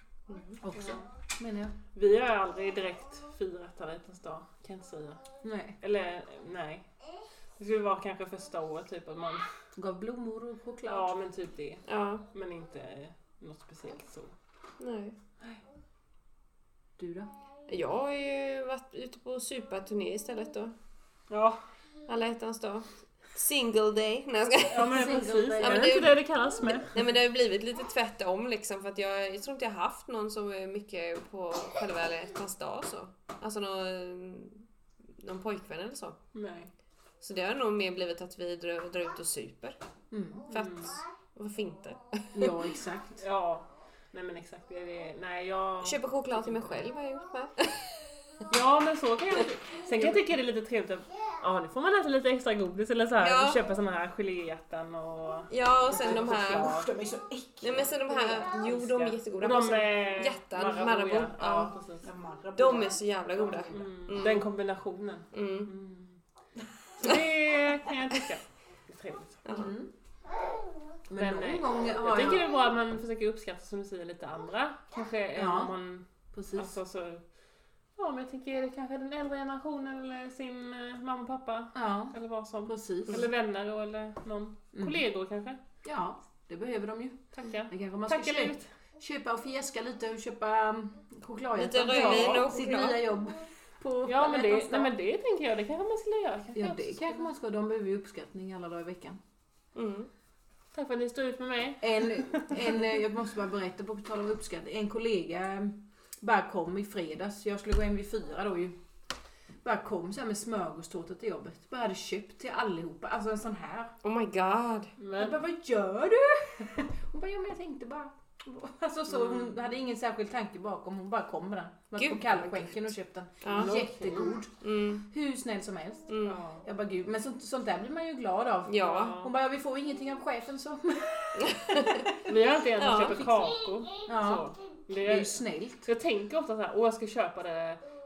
också. Menar jag. Vi har aldrig direkt firat alla hjärtans dag, kan jag säga. Nej. Eller nej. Det skulle vara kanske första året, typ att man... Gav blommor och choklad. Ja, men typ det. Ja, Men inte eh, något speciellt så. nej. Du då? Jag har ju varit ute på superturné istället då. Ja, Alla hjärtans dag. Single day. Nej, jag skojar. ja men Single precis. day. Ja, men det är inte det det kallas med. Nej men det har ju blivit lite tvärtom liksom för att jag, jag tror inte jag har haft någon som är mycket på själva alla hjärtans dag så. Alltså någon, någon pojkvän eller så. Nej. Så det har nog mer blivit att vi drar, drar ut och super. Mm. För Mm. att, varför inte? Ja, exakt. Ja. Nej men exakt, det är det. Nej jag... Köper choklad till mig själv har jag gjort med. Ja men så kan jag Sen kan jag tycka det är lite trevligt att... Ja nu får man äta lite extra godis eller så här. Ja. Och köpa såna här geléhjärtan och... Ja och sen de här... Usch, de är så äckliga. Nej men sen de här... Jo de är jättegoda. Och de Sen- är... hjärtan, Marabou, Marabou, Ja, ja. ja precis. De är så jävla goda. Mm. Mm. Den kombinationen. Mm. Mm. Så det kan jag tycka. Det är trevligt. Ja. Mm. Men, Men, någon eh, gång Jag har tycker det jag... är bra att man försöker uppskatta som du säger lite andra. Kanske än Ja. om man... Precis. Alltså så... Ja men jag tänker det kanske är den äldre generationen eller sin eh, mamma och pappa. Ja, Eller vad som. precis. Eller vänner och- eller någon. Mm. Kollegor kanske. Ja, det behöver de ju. Tacka. Det kanske man ska Tacka köpa, livet. köpa och fjäska lite och köpa um, chokladhjärtan. Lite rödvin Ja, och Sitt choklad. nya jobb. På Ja men det, Hjärtans nej, dag. men det tänker jag, det kanske man skulle göra. Kanske Ja, jag det också kanske skulle- man ska. De behöver ju uppskattning alla dagar i veckan. Mm. Tack för att ni står ut med mig. En, en, eh, jag måste bara berätta på tal om uppskattning. En kollega eh, bara kom i fredags. Jag skulle gå hem vid fyra då ju. Bara kom så här med smörgåstårta till jobbet. Bara hade köpt till allihopa. Alltså en sån här. Oh my god. Jag Men, bara, vad gör du? Hon bara, ja men jag tänkte bara. Alltså så, hon hade ingen särskild tanke bakom. Hon bara kom med den. Man Mm. Gud, på kallskänken och köpte den. Ja. Jättegod. Mm. Hur snäll som helst. Mm. Jag bara, gud. Men sånt, sånt där blir man ju glad av. Ja. Hon bara, ja, vi får ingenting av chefen så. vi har inte ens Ja, köpt fixa. kakor. Ja. Så. Det Det är ju är, snällt. så jag tänker ofta så här, åh jag ska köpa det,